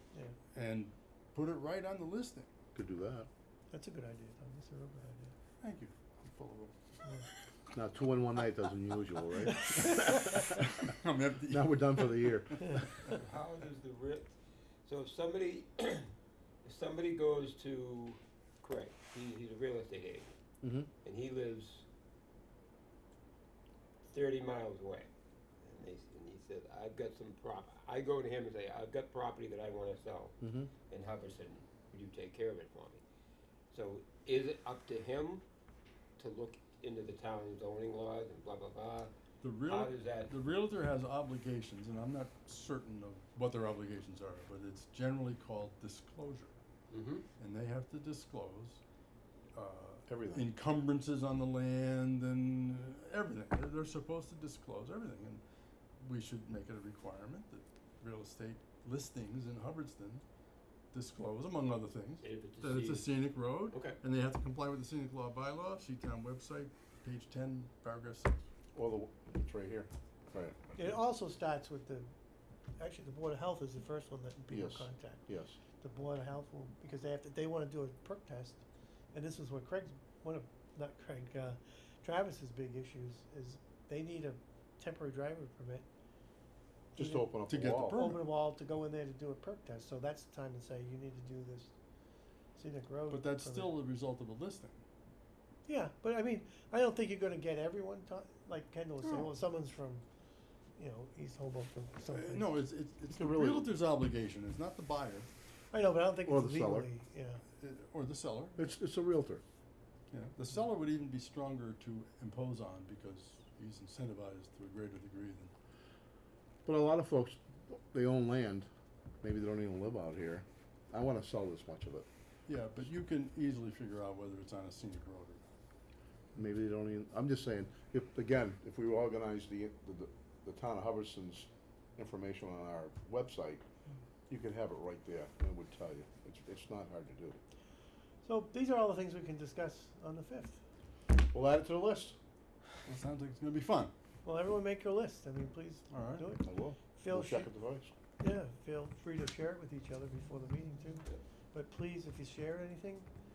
Yeah. And put it right on the listing. Could do that. That's a good idea, Tom, that's a real good idea. Thank you. I'm full of Now, two in one night does unusual, right? them. I'm empty. Now we're done for the year. How does the writ, so if somebody, if somebody goes to Craig, he, he's a real estate agent, Mm-hmm. and he lives thirty miles away, and they, s- and he says, I've got some prop, I go to him and say, I've got property that I wanna sell Mm-hmm. in Hubbardson, would you take care of it for me? So is it up to him to look into the town zoning laws and blah, blah, blah? The real, How does that- the realtor has obligations, and I'm not certain of what their obligations are, but it's generally called disclosure. Mm-hmm. And they have to disclose, uh, Everything. encumbrances on the land and everything. They're, they're supposed to disclose everything, and we should make it a requirement that real estate listings in Hubbardston disclose, among other things, If it's that it's a deed. scenic road, Okay, and they have to comply with the scenic law bylaw, Seatown website, page ten, paragraph six. All the, it's right here. Right, It also starts with the, actually, the Board of Health is the first one that people Yes. contact. yes. The Board of Health will, because they have to, they wanna do a perk test, and this is what Craig's, one of, not Craig, uh, Travis's big issues is they need a temporary driver permit. Just to even- open up To the get the wall. permit. Open a wall to go in there to do a perk test, so that's the time to say, you need to do this scenic road. But that's permit." still the result of a listing. Yeah, but I mean, I don't think you're gonna get everyone ta- like Kendall was saying, No. well, someone's from, you know, East Hoboken, or Uh, something. No, it's, it's, it's the could really- realtor's obligation, it's not the buyer, I know, but I don't think Or it's the seller. legally, yeah. uh, or the seller, It's, it's a realtor. you know. The seller would even be stronger to impose on because he's incentivized to a greater degree than But a lot of folks, they own land. Maybe they don't even live out here. I want to sell this much of it. Yeah, but you can easily figure out whether it's on a scenic road or not. Maybe they don't even, I'm just saying, if, again, if we organize the, the, the town of Hubbardston's information on our website, you could have it right there, and it would tell you. It's, it's not hard to do. So these are all the things we can discuss on the fifth. We'll add it to the list. It sounds like it's gonna be fun. Well, everyone make your list, I mean, please All right. do it. I will. Feel We'll check sh- it device. Yeah, feel free to share it with each other before the meeting too, but please, if you share anything,